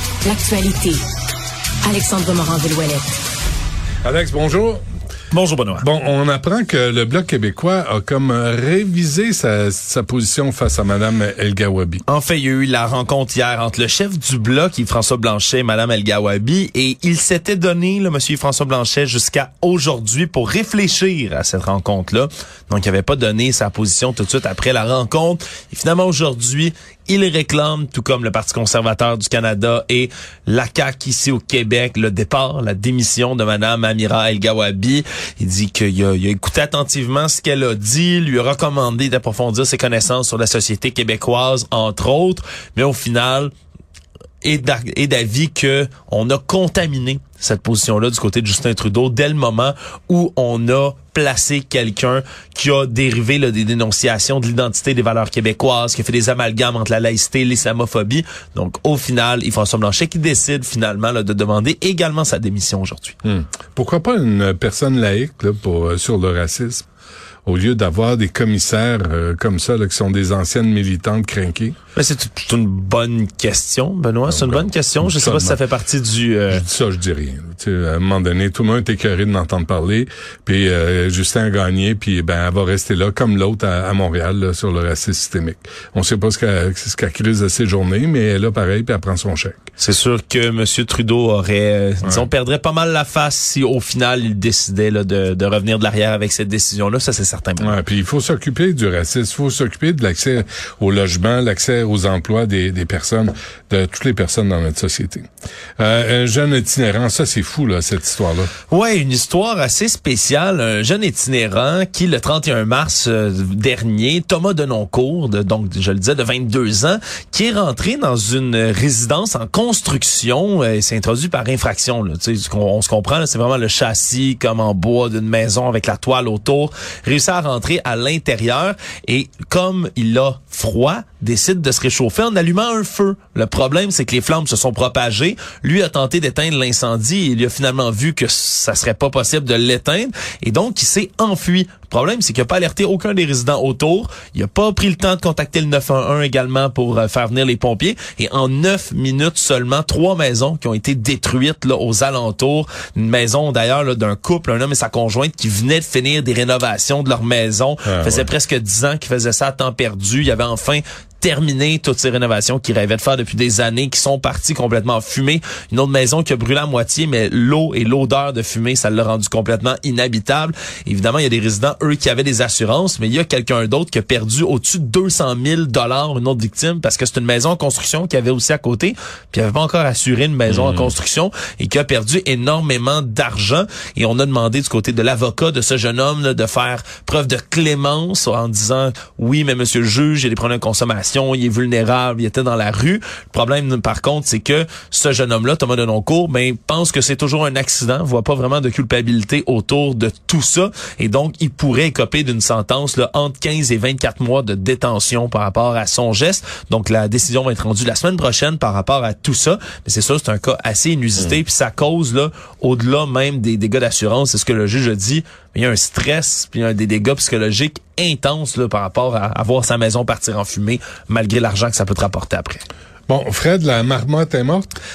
l'actualité. Alexandre Morand-Villouellette. Alex, bonjour. Bonjour Benoît. Bon, on apprend que le Bloc québécois a comme révisé sa, sa position face à Mme El Gawabi. En fait, il y a eu la rencontre hier entre le chef du Bloc, François Blanchet, et Mme El Gawabi, et il s'était donné, le monsieur François Blanchet, jusqu'à aujourd'hui pour réfléchir à cette rencontre-là. Donc, il n'avait pas donné sa position tout de suite après la rencontre. Et finalement, aujourd'hui, il réclame, tout comme le Parti conservateur du Canada et la CAQ ici au Québec, le départ, la démission de Mme Amira El Gawabi. Il dit qu'il a, écouté attentivement ce qu'elle a dit, lui a recommandé d'approfondir ses connaissances sur la société québécoise, entre autres, mais au final, est d'avis que on a contaminé cette position-là du côté de Justin Trudeau dès le moment où on a placé quelqu'un qui a dérivé là, des dénonciations de l'identité des valeurs québécoises, qui a fait des amalgames entre la laïcité et l'islamophobie. Donc, au final, il François Blanchet qui décide finalement de demander également sa démission aujourd'hui. Hmm. Pourquoi pas une personne laïque euh, sur le racisme? au lieu d'avoir des commissaires euh, comme ça, qui sont des anciennes militantes crinquées? Mais c'est une bonne question, Benoît. C'est une bonne question. Je sais pas si ça fait partie du... Euh... Je dis ça, je dis rien. Tu sais, à un moment donné, tout le monde est écœuré de m'entendre parler. Puis euh, Justin a gagné, puis ben, elle va rester là, comme l'autre à, Montréal, sur le racisme systémique. On sait pas ce qu'elle ce qu'elle crise de ses journées, mais elle là pareil, puis elle prend son chèque. C'est sûr que M. Trudeau aurait, euh, disons, perdrait pas mal la face si au final il décidait là, de, de revenir de l'arrière avec cette décision-là. Ça, c'est certain. Ouais, puis il faut s'occuper du racisme, il faut s'occuper de l'accès au logement, l'accès aux emplois des, personnes, de toutes les personnes dans notre société. Euh, un jeune itinérant, ça c'est fou là, cette histoire-là. Ouais, une histoire assez spéciale. Un jeune itinérant qui, le 31 mars euh, dernier, Thomas Denoncourt, de, donc je le disais, de 22 ans, qui est rentré dans une résidence en construction euh, et s'est introduit par infraction. Là. On, on se comprend, c'est vraiment le châssis comme en bois d'une maison avec la toile autour. Réussit à rentrer à l'intérieur et comme il a froid, décide de se réchauffer en allumant un feu. Le problème, c'est que les flammes se sont propagées. Lui a tenté d'éteindre l'incendie et il a finalement vu que ça serait pas possible de l'éteindre et donc il s'est enfui. Le problème, c'est qu'il n'a pas alerté aucun des résidents autour. Il n'a pas pris le temps de contacter le 911 également pour euh, faire venir les pompiers. Et en neuf minutes seulement, trois maisons qui ont été détruites là, aux alentours. Une maison d'ailleurs d'un couple, un homme et sa conjointe qui venaient de finir des rénovations de leur maison. Ah, faisait presque dix ans qu'ils faisaient ça à temps perdu. Il y avait enfin terminé toutes ces rénovations qu'il rêvait de faire depuis des années, qui sont parties complètement fumées. Une autre maison qui a brûlé à moitié, mais l'eau et l'odeur de fumée, ça l'a rendu complètement inhabitable. Évidemment, il y a des résidents, eux, qui avaient des assurances, mais il y a quelqu'un d'autre qui a perdu au-dessus de 200 000 dollars une autre victime parce que c'est une maison en construction qui avait aussi à côté, puis il avait pas encore assuré une maison en hmm. construction et qui a perdu énormément d'argent. Et on a demandé du côté de l'avocat de ce jeune homme de faire preuve de clémence en disant oui, mais monsieur le juge, a des problèmes de consommation il est vulnérable, il était dans la rue. Le problème, par contre, c'est que ce jeune homme-là, Thomas Denoncourt, ben, pense que c'est toujours un accident, voit pas vraiment de culpabilité autour de tout ça, et donc il pourrait écoper d'une sentence là, entre 15 et 24 mois de détention par rapport à son geste. Donc la décision va être rendue la semaine prochaine par rapport à tout ça, mais c'est sûr, c'est un cas assez inusité, mmh. puis ça cause là, au-delà même des dégâts d'assurance, c'est ce que le juge a dit, il y a un stress puis un des dégâts psychologiques intenses là, par rapport à, à voir sa maison partir en fumée malgré l'argent que ça peut te rapporter après. Bon, Fred, la marmotte est morte?